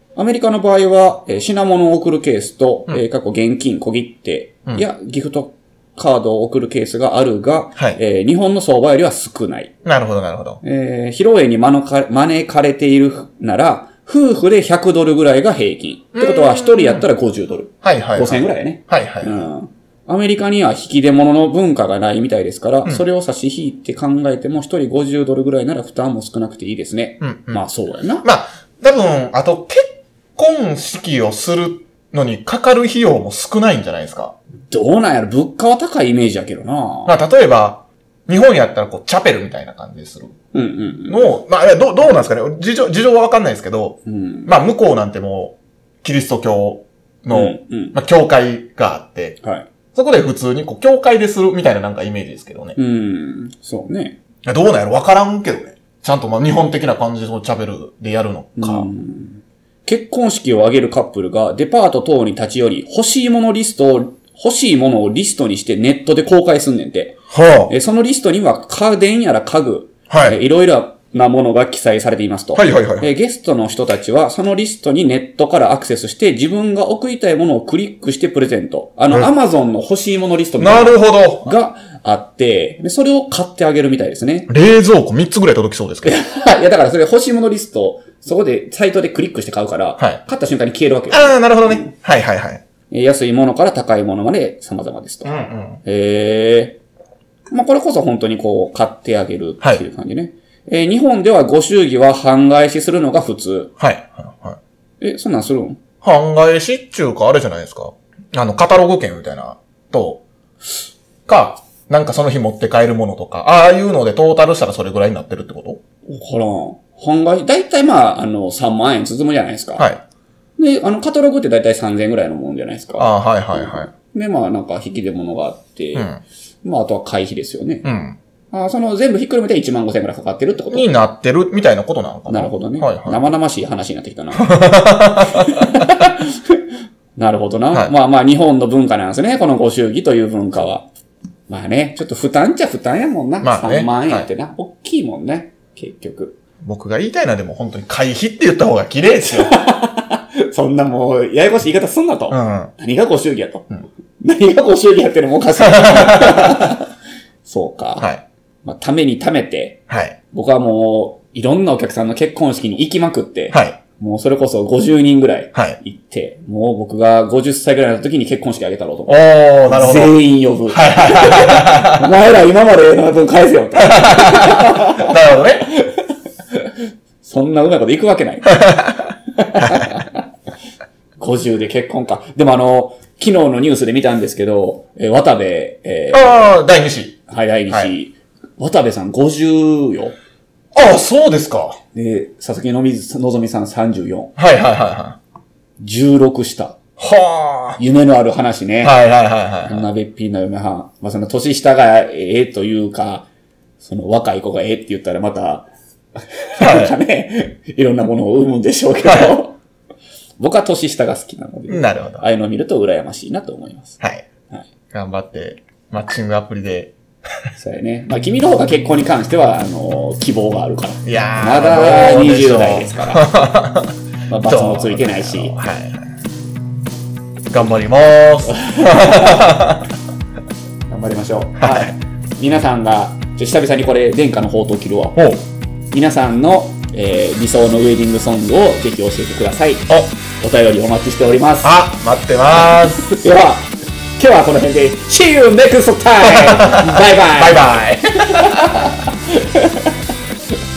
アメリカの場合は、えー品物を送るケースと、えー過去現金、小切手うんやギフトカードを送るケースがあるが、はいえー日本の相場よりは少ない。なるほど、なるほど。えー披露宴に招か招かれているなら、夫婦で100ドルぐらいが平均。ってことは、一人やったら50ドル。はいはい、はい。 5000円ぐらいやね。はいはい。うんアメリカには引き出物の文化がないみたいですから、それを差し引いて考えても、一人50ドルぐらいなら負担も少なくていいですね。うんうんまあそうやな。まあ、多分、あと、結婚式をするのにかかる費用も少ないんじゃないですか。どうなんやろ物価は高いイメージやけどな。まあ、例えば、日本やったら、こう、チャペルみたいな感じでするうんうんのを、まあ、いやどう、どうなんですかね。事情、事情はわかんないですけど、うん。うん。まあ、向こうなんてもう、キリスト教の、うんまあ、教会があって、うん。はい。そこで普通に、こう、教会でするみたいななんかイメージですけどね。いうん。そうね。やどうなんやろわからんけどね。ちゃんと、まあ、日本的な感じで、そのチャペルでやるのか。うん結婚式を挙げるカップルがデパート等に立ち寄り、欲しいものリストを、欲しいものをリストにしてネットで公開すんねんて。はえそのリストには家電やら家具、あ。はいえ。いろいろなものが記載されていますと。はいはいはいはい。えーゲストの人たちは、そのリストにネットからアクセスして、自分が送りたいものをクリックしてプレゼント。あの、アマゾンの欲しいものリストみたないなるほど。のがあって、でそれを買ってあげるみたいですね。冷蔵庫3つぐらい届きそうですけど。 いや、だからそれ欲しいものリスト、そこで、サイトでクリックして買うから、はい買った瞬間に消えるわけよ。ああ、なるほどね。はいはいはい。えー安いものから高いものまで様々ですと。うんうん。へえ。まあ、これこそ本当にこう、買ってあげるっていう感じね。えー日本ではご祝儀は半返しするのが普通。はい。はいはいえ、そんなんするん半返しっちゅうか、あれじゃないですか。あの、カタログ券みたいな、と、か、なんかその日持って帰るものとか、ああいうのでトータルしたらそれぐらいになってるってこわからん。販売、だいたいまあ、あの、3万円包むじゃないですか。とはい。で、あの、カタログってだいたい3000円ぐらいのもんじゃないですあか。あ、はいはいはで、まあ、なんか引き出物があって、い。うん。まあ、あとは会費ですよね。うん。あその全部ひっくるめて1万5千円くらいかかってるってことになってるみたいなことなのかななるほどね、はいはい。生々しい話になっ てきたな。なるほどな、はいまあまあ、日本の文化なんですね。このご祝儀という文化は。まあね、ちょっと負担っちゃ負担やもんな。まあね3万円やってな、大きいもんね。結局。僕が言いたいのはでも本当に会費って言った方が綺麗 ですよ。そんなもう、ややこしい言い方すんなと。うん。何がご祝儀やと。何がご祝儀やってるのもお かしい。そうか。はい。まあ、ためにためて、はい。僕はもう、いろんなお客さんの結婚式に行きまくって、はい。もうそれこそ50人ぐらいはい。行って、もう僕が50歳ぐらいの時に結婚式あげたろうと思おー、なるほど。って。全員呼ぶ。お前ら今までの分返せよと。なるほどね。そんなうまいこといくわけない。50で結婚か。でもあの、昨日のニュースで見たんですけど、えー渡部、えーああ、第2子。早い日、は渡部さん50よ。ああ、そうですか。はで、佐々木のみずのぞみさん34。いはいはいは16した。い。は夢のある話ね。あ。はいはいはいこはんなべっぴんな嫁はん。まあ、その年下がええというか、その若い子がええって言ったらまた、なんかね、いろんなものを生むんでしょうけど、僕は年下が好きな ので、い。なるほど。ああいうのを見ると羨ましいなと思います。はい。はい。頑張って、マッチングアプリで。そうやね。まあ、君の方が結婚に関しては、あの、希望があるから。いやー、まだどうでしょ20う代で すから。まあ、罰もついてないし。はい。頑張りまーす。頑張りましょう。ははい。皆さんが、ちょ久々にこれ、殿下の宝刀切るわ。おう皆さんの、えー理想のウェディングソングをぜひ教えてください。お、お便りお待ちしております。あ、待ってまーす。 では、今日はこの辺で、See you next time! バイバイバイバイ。